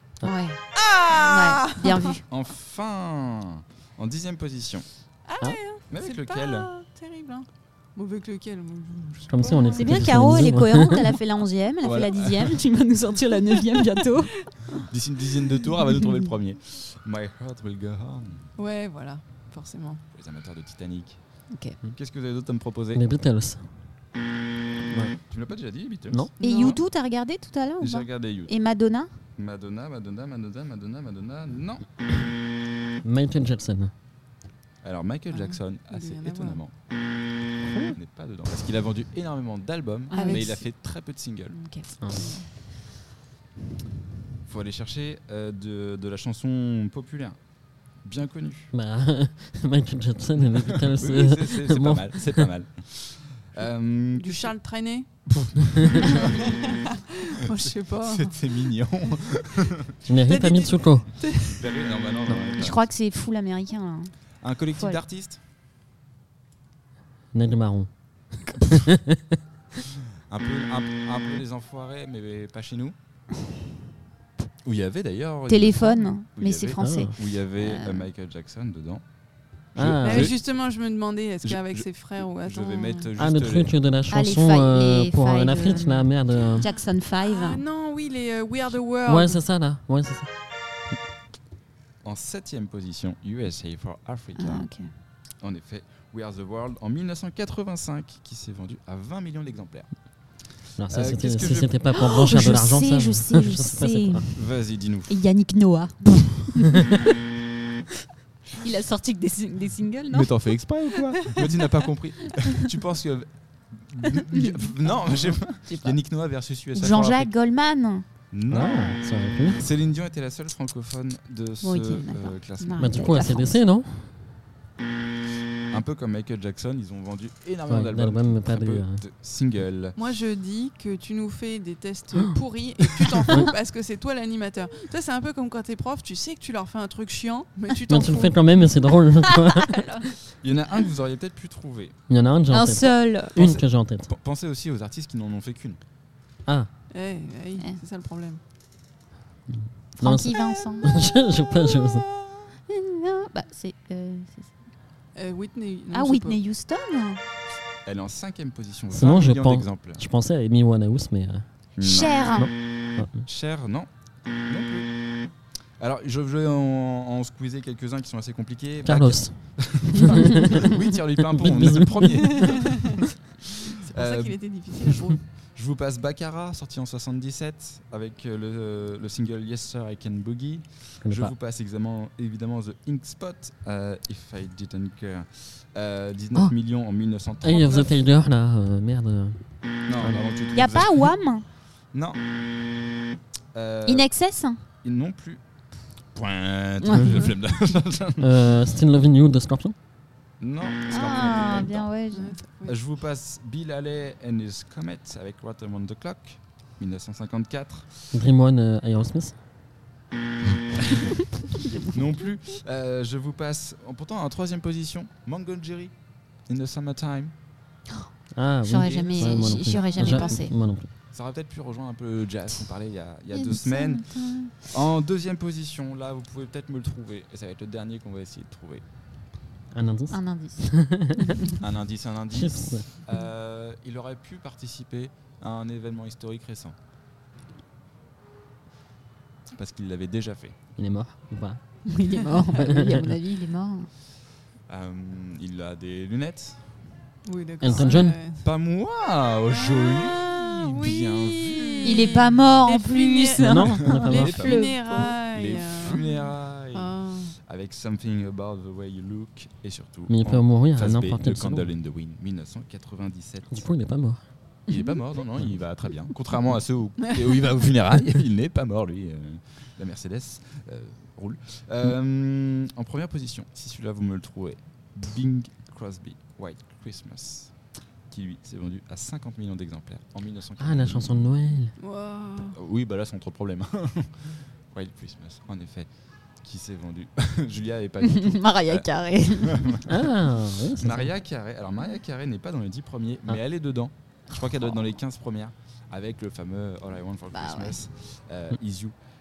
Ouais. Ah Ouais, bien vu. Enfin En dixième position. Ah Hein ouais, Mais avec C'est lequel pas terrible, hein. Bon, avec lequel moi, je- je sais Comme pas. si on était- C'est C'était bien, juste Caro, une elle est zone. cohérente. Elle a fait la 11e, elle a Voilà. fait la 10e. Tu vas nous sortir la 9e bientôt. D'ici une dizaine de tours, elle va nous trouver le premier. My heart will go on. Ouais, voilà, forcément. Pour les amateurs de Titanic. Ok. Qu'est-ce que vous avez d'autre à me proposer Les hein. Beatles. Tu me l'as pas déjà dit, les Beatles Non. Et Non. YouTube, t'as regardé tout à l'heure ou J'ai bah. pas regardé You. Et Madonna Madonna, Madonna, Madonna, Madonna, Madonna, non. Michael Jackson. Alors Michael Ah, Jackson, il assez y en a étonnamment, n'est pas dedans. Parce qu'il a vendu énormément d'albums, Ah mais oui. il a fait très peu de singles. Mm. Ok. Ah. Faut aller chercher euh, de, de la chanson populaire, bien connue. Bah, Michael Jackson et les Beatles. Oui, oui, euh, c'est- c'est c'est pas bon. mal, c'est pas mal. Euh, Du Charles Trainé Moi, je sais pas. C'était mignon. Tu mérites T'as Ami dit- Tsuko. Non, bah non, non, non. Je crois que c'est full américain. hein. là. Un collectif Folle. d'artistes Ned Marron. un peu, un, un peu les enfoirés, mais pas chez nous. Où il y avait d'ailleurs. Téléphone, il y mais c'est avait- français. Où il y avait Euh. euh, Michael Jackson dedans. Je- Ah. Ah, je- mais justement, je me demandais, est-ce je- qu'avec je- ses frères ou Je attends... vais mettre juste. euh, Ah, le les- truc de la chanson failles- euh, les pour euh, failles, l'Afrique, euh, la merde. euh. Jackson 5. Ah, non, oui, les euh, We Are the World. Ouais, c'est ça, là. Ouais, c'est ça. En septième position, USA for Africa. Ah, ok. En effet, We Are the World en 1985, qui s'est vendu à 20 millions d'exemplaires. Alors, ça, Euh, c'était, qu'est-ce que si je- c'était pas pour blanchir Oh, je de l'argent, sais, ça. je sais, je pas c'est sais. quoi. Vas-y, dis-nous. Et Yannick Noah. Il a sorti que des, sing- des singles, non Mais t'en fais exprès ou quoi Mehdi n'a pas compris. tu penses que. non, j'ai Yannick Noah versus USA. Ou for Jean-Jacques Africa. Goldman. Non. Ah, ça aurait pu. Céline Dion était la seule francophone de ce Bon, ok, d'accord. euh, classement. Bah, Ouais, du avec coup, la ACDC, non Un peu comme Michael Jackson, ils ont vendu énormément Ouais, d'albums. l'album, mais pas très peu de. euh, de hein. singles. Moi, je dis que tu nous fais des tests pourris et tu t'en fous parce que c'est toi l'animateur. Toi, c'est un peu comme quand t'es prof, tu sais que tu leur fais un truc chiant, mais tu t'en Mais tu fous. le fais quand même, et c'est drôle. quoi. Il y en a un que vous auriez peut-être pu trouver. Il y en a un que j'ai en Un tête. seul. Une que j'ai en tête. P- Pensez aussi aux artistes qui n'en ont fait qu'une. Ah, Eh, eh, oui, Eh. C'est ça le problème. non, Francky Vincent. je je sais pas, je Bah, c'est, euh, c'est- Euh, Whitney. non, ah, je sais Whitney Houston Elle est en cinquième position, 20 Sinon, je millions pense- d'exemplaires. Je pensais à Amy Winehouse, mais. euh, Non. Cher. Non. Cher, non. Non plus. Alors, je vais en, en squeezer quelques-uns qui sont assez compliqués. Carlos. oui, tire-lui pas un pont, on est le premier. pas. C'est pour Euh, ça qu'il était difficile à trouver. Je vous passe Baccara, sorti en 77, avec euh, le, le single Yes Sir I Can Boogie. Je connais Je pas. vous passe examen- évidemment The Ink Spot, euh, If I Didn't Care. Euh, 19 Oh. millions en 1930. Eye of the Tiger, là, euh, merde. euh, Non, non, non, tu Y a trouves- pas Wham Non. Euh, In Excess non plus. Point. Ouais. Je flemme là. Euh, Still Loving You de Scorpion. non. parce qu'en Ah, fait, bien, ouais. Ouais, je- oui. Je vous passe Bill Haley and His Comet avec What on the Clock, 1954. Dream One, euh, Aerosmith. Non plus. Euh, je vous passe, en pourtant en troisième position, Mango Jerry, In the Summertime. Ah, oui. J'aurais oui. jamais, Ouais, moi non j'y plus. j'aurais jamais J'a- pensé. Moi non plus. Ça aurait peut-être pu rejoindre un peu le jazz qu'on parlait il y a, il y a deux semaines. En deuxième position, là, vous pouvez peut-être me le trouver. Et ça va être le dernier qu'on va essayer de trouver. Un indice. Un indice. Un indice, un indice. Chips. Euh, il aurait pu participer à un événement historique récent. Parce qu'il l'avait déjà fait. Il est mort ou pas Il est mort. bah oui, à mon avis, il est mort. Euh, il a des lunettes. Oui, d'accord. Elton John Ouais. Pas moi oh, Joli Ah, Bien oui. vu Il est pas mort Les en plus. funérailles. Non, on n'a pas mort. Les funérailles. Les euh. funérailles Ah. Avec Something About the Way You Look et surtout Mais il peut en mourir à face B n'importe de quel second. Candle in the Wind 1997. Du coup, il est pas mort. Il n'est pas mort, non, non, il va très bien. Contrairement à ceux où, et où il va au funérailles, il n'est pas mort, lui. Euh, la Mercedes euh, roule. Euh, en première position, si celui-là vous me le trouvez, Bing Crosby, White Christmas, qui lui s'est vendu à 50 millions d'exemplaires en 1940. Ah, la chanson de Noël. Oh, Wow. Oui, bah là, c'est notre problème. White Christmas, en effet, qui s'est vendu. Julia n'avait pas du tout. Mariah Carey. Ah, oui, c'est ça. Maria Carré. Alors Maria Carré n'est pas dans les 10 premiers, Ah. mais elle est dedans. Je crois qu'elle doit être dans les 15 premières avec le fameux All I Want for Bah Christmas, euh, Is You.